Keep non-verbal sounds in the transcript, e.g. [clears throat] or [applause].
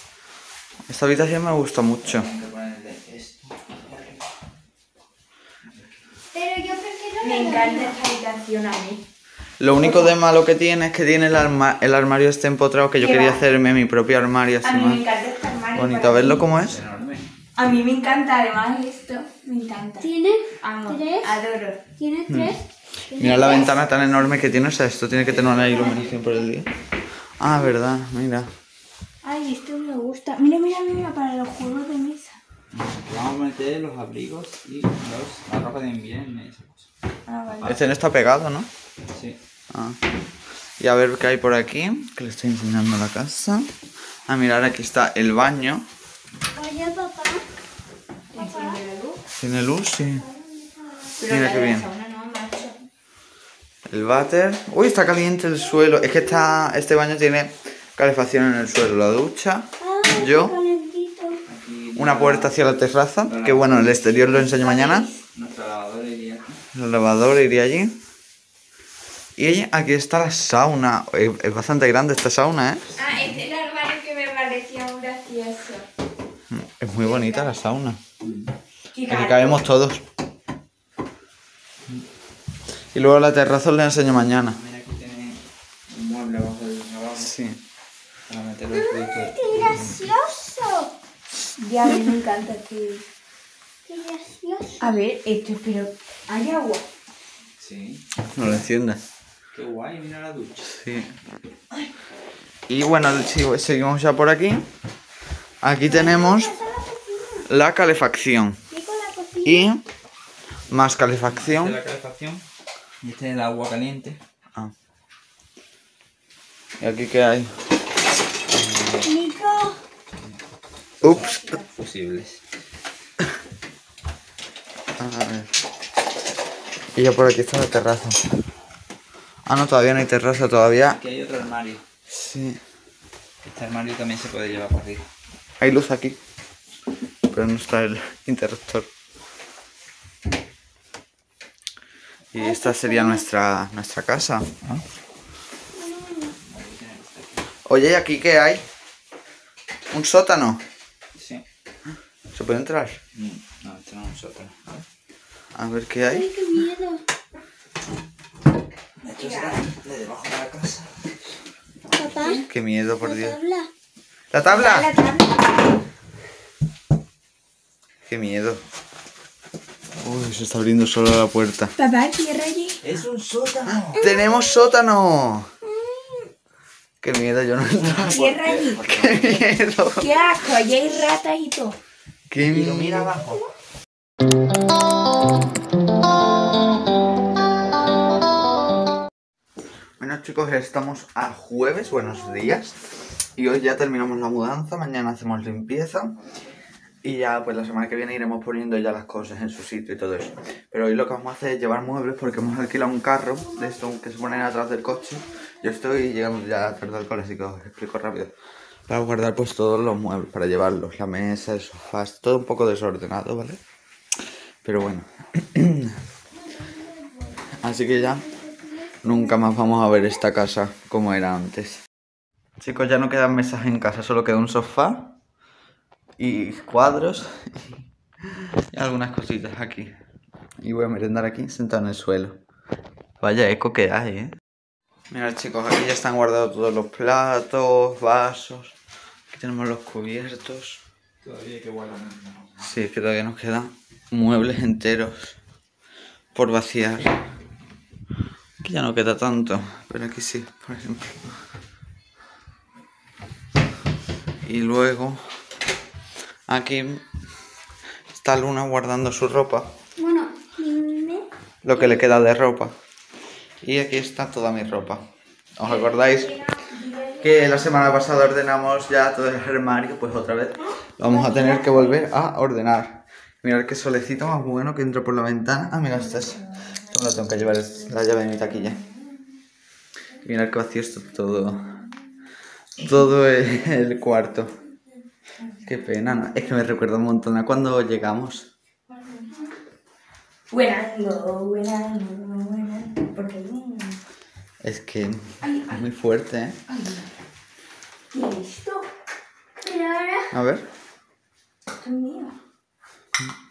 Esta habitación me gusta mucho. Hay que ponerle esto. Pero yo prefiero Me encanta esta habitación a mí. Lo único de malo que tiene es que tiene el, arma- el armario este empotrado que yo ¿Qué quería va? hacerme mi propio armario así A mí me más encanta este armario. bonito. A verlo mí. cómo es. A mí me encanta además esto. Me encanta. ¿Tiene Amo, tres? adoro. ¿Tiene tres? Mira la ventana tan enorme que tiene, o sea, esto tiene que tener una iluminación por el día. Ah, verdad, mira. Ay, esto me gusta. Mira, mira, mira, para los juegos de mesa. Vamos a meter los abrigos y los, la ropa de invierno y esas cosas. Ah, vale. Este no está pegado, ¿no? Sí. Ah. Y a ver qué hay por aquí, que le estoy enseñando la casa. Ah, mirar, aquí está el baño. Oye, papá. Tiene luz, sí. Pero Mira qué bien. El váter. Uy, está caliente el suelo. Es que está, este baño tiene calefacción en el suelo. La ducha. Ah, Yo. Una puerta hacia la terraza. Que bueno, el exterior lo enseño mañana. nuestra lavadora iría aquí. El lavador iría allí. Y aquí está la sauna. Es bastante grande esta sauna, ¿eh? Ah, este es el armario que me parecía un gracioso. Es muy bonita la sauna. Aquí cabemos todos. Y luego la terraza os la enseño mañana. Mira, aquí tiene un mueble abajo del lavabo Sí. para meter los productos. Ya, a mí me encanta este. ¡Qué gracioso! A ver, esto, pero hay agua. Sí. No lo enciendas. Qué guay, mira la ducha. Sí. Y bueno, si- seguimos ya por aquí. Aquí tenemos es la calefacción. Y más Esta es calefacción. la calefacción. Y este es el agua caliente. Ah. ¿Y aquí qué hay? Ups. Fusibles. A ver. Y ya por aquí está la terraza. Ah, no, todavía no hay terraza, todavía. Aquí hay otro armario. Sí. Este armario también se puede llevar para arriba. Hay luz aquí. Pero no está el interruptor. Y esta sería nuestra, nuestra casa. ¿no? Oye, ¿y aquí qué hay? ¿Un sótano? ¿Se puede entrar? No, este no sótano. A ver qué hay. Ay, qué miedo. Esto será de debajo de la casa. Papá. Qué miedo, por La Dios. tabla. ¿La tabla? La tabla. Qué miedo. Uy, se está abriendo solo la puerta. Papá, cierra allí. Es un sótano. ¡Tenemos sótano! Qué miedo, yo no entraba. Cierra allí. ¡Qué miedo! Qué asco, allí hay ratas y todo. ¡Qué Y lo mira abajo. Bueno chicos, estamos a jueves, buenos días. Y hoy ya terminamos la mudanza, mañana hacemos limpieza. Y ya pues la semana que viene iremos poniendo ya las cosas en su sitio y todo eso. Pero hoy lo que vamos a hacer es llevar muebles porque hemos alquilado un carro de estos que se ponen atrás del coche. Yo estoy llegando ya tarde al cole, así que os explico rápido. Para guardar pues todos los muebles, para llevarlos, la mesa, el sofá, todo un poco desordenado, ¿vale? Pero bueno. [clears throat] Así que ya Nunca más vamos a ver esta casa como era antes. Chicos, ya no quedan mesas en casa, solo queda un sofá y cuadros [laughs] y algunas cositas aquí. Y voy a merendar aquí sentado en el suelo. Vaya eco que hay, ¿eh? Mirad chicos, aquí ya están guardados todos los platos, vasos. Aquí tenemos los cubiertos. Todavía hay que guardar. Sí, es que todavía nos quedan muebles enteros por vaciar. Aquí ya no queda tanto, pero aquí sí, por ejemplo. Y luego aquí está Luna guardando su ropa, Bueno, dime. lo que le queda de ropa. Y aquí está toda mi ropa. ¿Os acordáis que la semana pasada ordenamos ya todo el armario? Pues otra vez vamos a tener que volver a ordenar. Mirad qué solecito más bueno que entra por la ventana. Ah, mira, esta es. Lo tengo que llevar, la llave de mi taquilla. Mirad qué vacío está todo. Todo el cuarto. Qué pena, ¿no? Es que me recuerda un montón a cuando llegamos. Buenando, buenando, buenando. Porque. mm, Es que es muy fuerte, ¿eh? ¿Qué es esto? Pero ahora, A ver. Esto es mío.